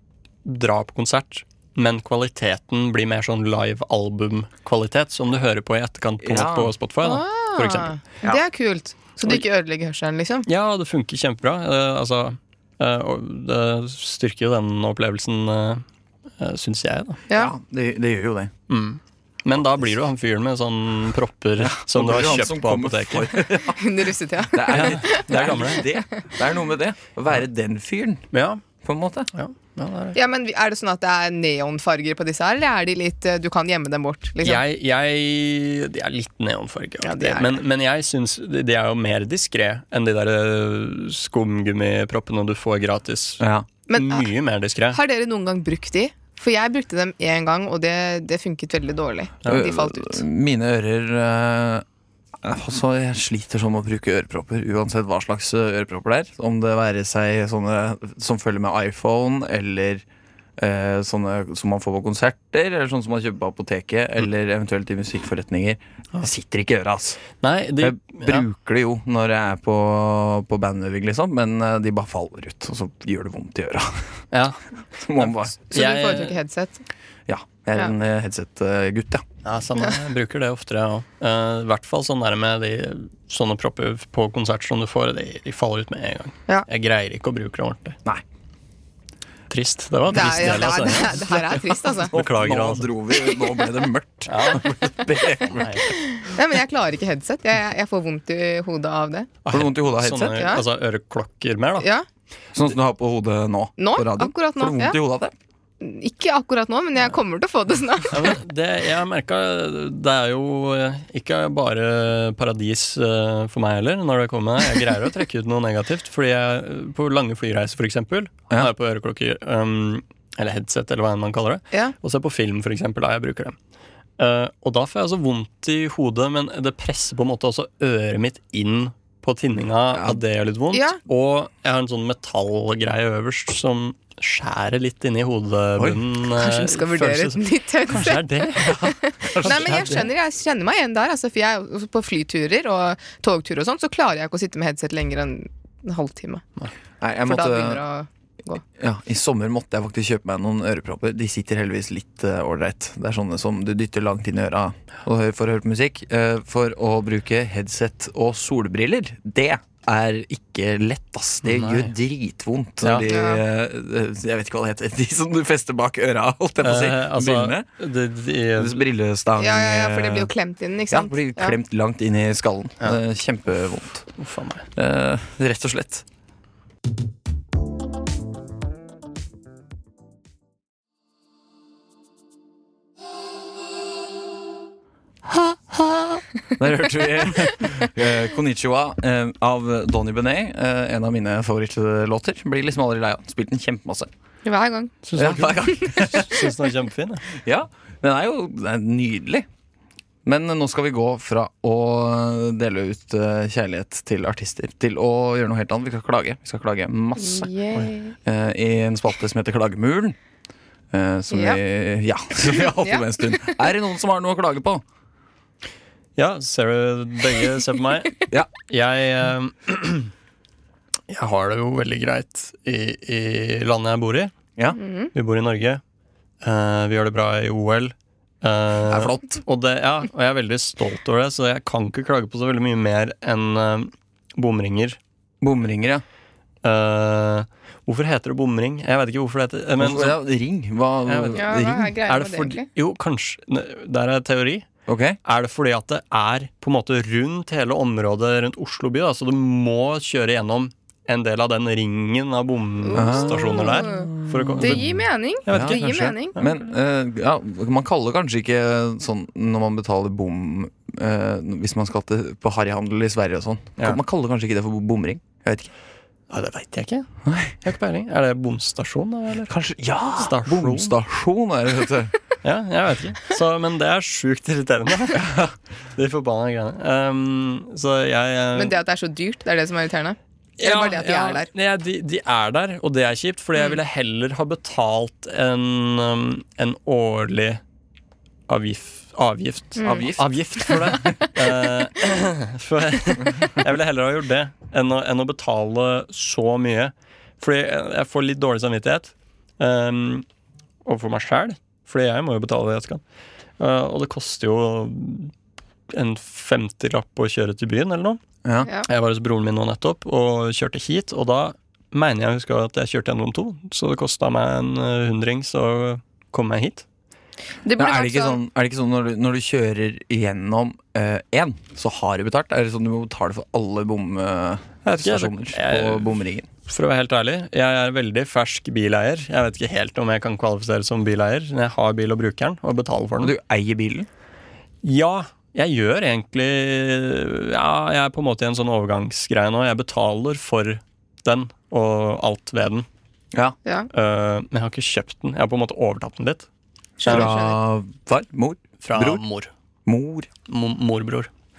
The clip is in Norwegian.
dra på konsert. Men kvaliteten blir mer sånn live album-kvalitet, som du hører på i etterkant på, Ja. på Spotify. Da, for eksempel. Ah, Det er kult. Så du ikke ødelegger hørselen, liksom? Ja, det funker kjempebra. Eh, altså, eh, og det styrker jo den opplevelsen, uh, syns jeg, da. Ja. Ja, det, det gjør jo det. Men da blir du han fyren med sånn propper som du har Det er han kjøpt som på kommer apoteket. for- Under russetida. Det er, litt- det, er gamle. litt det. det er noe med det. Å være den fyren, Ja, på en måte. ja, ja, det er det. Ja, men Er det sånn at det er neonfarger på disse her, eller er de litt eh, Du kan gjemme dem bort, liksom? Jeg, jeg De er litt neonfarge. Ja, de er det. men, men jeg syns de de er jo mer diskré enn de der eh, skumgummiproppene du får gratis. Ja. Men eh, Mye mer diskré. har dere noen gang brukt de? For jeg brukte dem én gang, og det, det funket veldig dårlig. De falt ut. Mine ører eh, Altså, jeg sliter sånn med å bruke ørepropper, uansett hva slags eh, ørepropper det er. Om det være seg sånne som følger med iPhone, eller eh, sånne som man får på konserter, eller sånne som man kjøper på apoteket, eller eventuelt i musikkforretninger. Det sitter ikke i øra, ass. Nei, de, Jeg bruker det jo når jeg er på, på bandøving, liksom, men eh, de bare faller ut, og så gjør det vondt i øra. ja, ja. Så må man bare Så Jeg- du foretrekker headset? Ja, jeg er en eh, headset-gutt, ja. Ja, samme. Jeg bruker det oftere, jeg òg. I hvert fall sånn der med de sånne propper på konsert som du får. De, de faller ut med en gang. Ja. Jeg greier ikke å bruke det ordentlig. Nei. Trist. Det var Det, trist. er, ja, del altså. av det, er, det, sendingen. er, det her er trist, altså. Beklager, nå, altså. dro vi, nå ble det mørkt. Nei. Nei, men jeg klarer ikke headset. Jeg, jeg- jeg får vondt i hodet av det. Får du vondt i hodet av Sånne headset? Ja. altså, øreklokker mer, da. Ja, Sånn som du har på hodet nå? Nå? På radioen? Akkurat nå, Får du ja. vondt i hodet av det? Ikke akkurat nå, men jeg kommer til å få det snart. Ja, men det, jeg har merka Det er jo eh, ikke bare paradis eh, for meg heller, når det kommer. Jeg greier å trekke ut noe negativt. Fordi jeg, eh, på lange flyreiser, for eksempel, Ja. har jeg på øreklokker um, Eller headset, eller hva enn man kaller det. Ja. Og se på film, for eksempel, da jeg bruker dem. Eh, og da får jeg altså vondt i hodet, men det presser på en måte også øret mitt inn på tinninga. Ja. At det gjør litt vondt. Ja. Og jeg har en sånn metallgreie øverst som skjærer litt inni hodebunnen. Kanskje eh, vi skal vurdere føles- et nytt headset? Kanskje det er det. Nei, men jeg skjønner, jeg kjenner meg igjen der. Altså, for jeg, også på flyturer og togturer og sånt, så klarer jeg ikke å sitte med headset lenger enn en halvtime. Nei, jeg For da måtte, begynner det å ja, I sommer måtte jeg faktisk kjøpe meg noen ørepropper. De sitter heldigvis litt eh, ålreit. det er sånne som du dytter langt inn i øra og hører- for å høre på musikk. Eh, for å bruke headset og solbriller, det er ikke lett, ass. Det Nei. gjør dritvondt. Ja. når De, eh, jeg vet ikke hva det heter. De som du fester bak øra, holdt jeg på å si. Eh, altså, Brillene. det, de, Disse Brillestang eh, Ja, ja, ja, for det blir jo klemt inn, ikke Ja, sant? blir klemt langt inn i skallen. Ja. Det er Kjempevondt. Uff a meg. Eh, rett og slett. Der hørte vi eh, Konnichiwa eh, av Donny Benet. Eh, en av mine favorittlåter. Blir liksom aldri lei av. den. Spilt den kjempemasse. Hver gang. Syns Ja, den er hver gang. kul. Syns den er kjempefin. jeg. Ja, den er jo den er nydelig. Men nå skal vi gå fra å dele ut eh, kjærlighet til artister til å gjøre noe helt annet. Vi skal klage. Vi skal klage masse Yay. eh, i en spalte som heter Klagemuren. eh, som, Ja. Vi, ja, som vi har holdt på med en stund. Er det noen som har noe å klage på? Ja, ser du begge ser på meg? Ja. Jeg eh, Jeg har det jo veldig greit i, i landet jeg bor i. Ja. Mm. Vi bor i Norge. Eh, vi gjør det bra i OL. Det Uh, er flott. Og, det, ja, og jeg er veldig stolt over det, så jeg kan ikke klage på så veldig mye mer enn eh, bomringer. Bomringer, ja. Eh, hvorfor heter det bomring? Jeg vet ikke hvorfor det heter eh, men, Hvorfor- ja ring. Hva, Jeg vet ikke. Ja, hva er ring. greia er det med det, fordi, egentlig? Jo, kanskje ne, Der er teori. Ok. Er det fordi at det er på en måte rundt hele området rundt Oslo by, da, så du må kjøre gjennom en del av den ringen av bomstasjoner Mm. der? For å, komme- Det gir mening. Jeg vet Ja, ikke, det gir kanskje. mening. Men eh, ja, man kaller kanskje ikke sånn når man betaler bom eh, Hvis man skal til, på harryhandel i Sverige og sånn. Ja. Man kaller kanskje ikke det for bomring. Jeg vet ikke. Ja, det veit jeg ikke. Jeg har ikke peiling. Er det bomstasjon, da? Eller? Kanskje, ja! Stasjon. Bomstasjon er det, vet du. Ja, jeg vet ikke. Så, men det er sjukt irriterende. De forbanna greiene. Um, så jeg eh, Men det at det er så dyrt, det er det som er irriterende? Eller bare det at de er der? Mm. Nei, de, de er der, og det er kjipt, fordi jeg ville heller ha betalt en, um, en årlig avgift Mm. Avgift. Avgift. Avgift for det. Eh, for jeg ville heller ha gjort det enn å, enn å betale så mye. Fordi jeg jeg får litt dårlig samvittighet um, overfor meg sjæl, fordi jeg må jo betale det jeg skal. Eh, og det koster jo en 50-lapp å kjøre til byen, eller noe. Ja. Ja. Jeg var hos broren min nå nettopp og kjørte hit, og da mener jeg å huske at jeg kjørte gjennom to, så det kosta meg en eh, hundrings å komme meg hit. Det Men burde er, det vært ikke sånn sånn, er det ikke sånn når du, når du kjører gjennom én, så har du betalt? Er det sånn du må betale for alle vet ikke, jeg- bomstasjoner på jeg- bomringen? For å være helt ærlig, jeg er veldig fersk bileier. Jeg vet ikke helt om jeg kan kvalifisere som bileier, men jeg har bil og bruker den, og betaler for Og den. du eier bilen? Ja, jeg gjør egentlig Ja, jeg er på en måte i en sånn overgangsgreie nå. Jeg betaler for den og alt ved den, Ja. ja. Eh, men jeg har ikke kjøpt den. Jeg har på en måte overtatt den litt. Skjønner, skjønner. Fra far? Mor? Fra Bror? mor. Mor? Mo- morbror.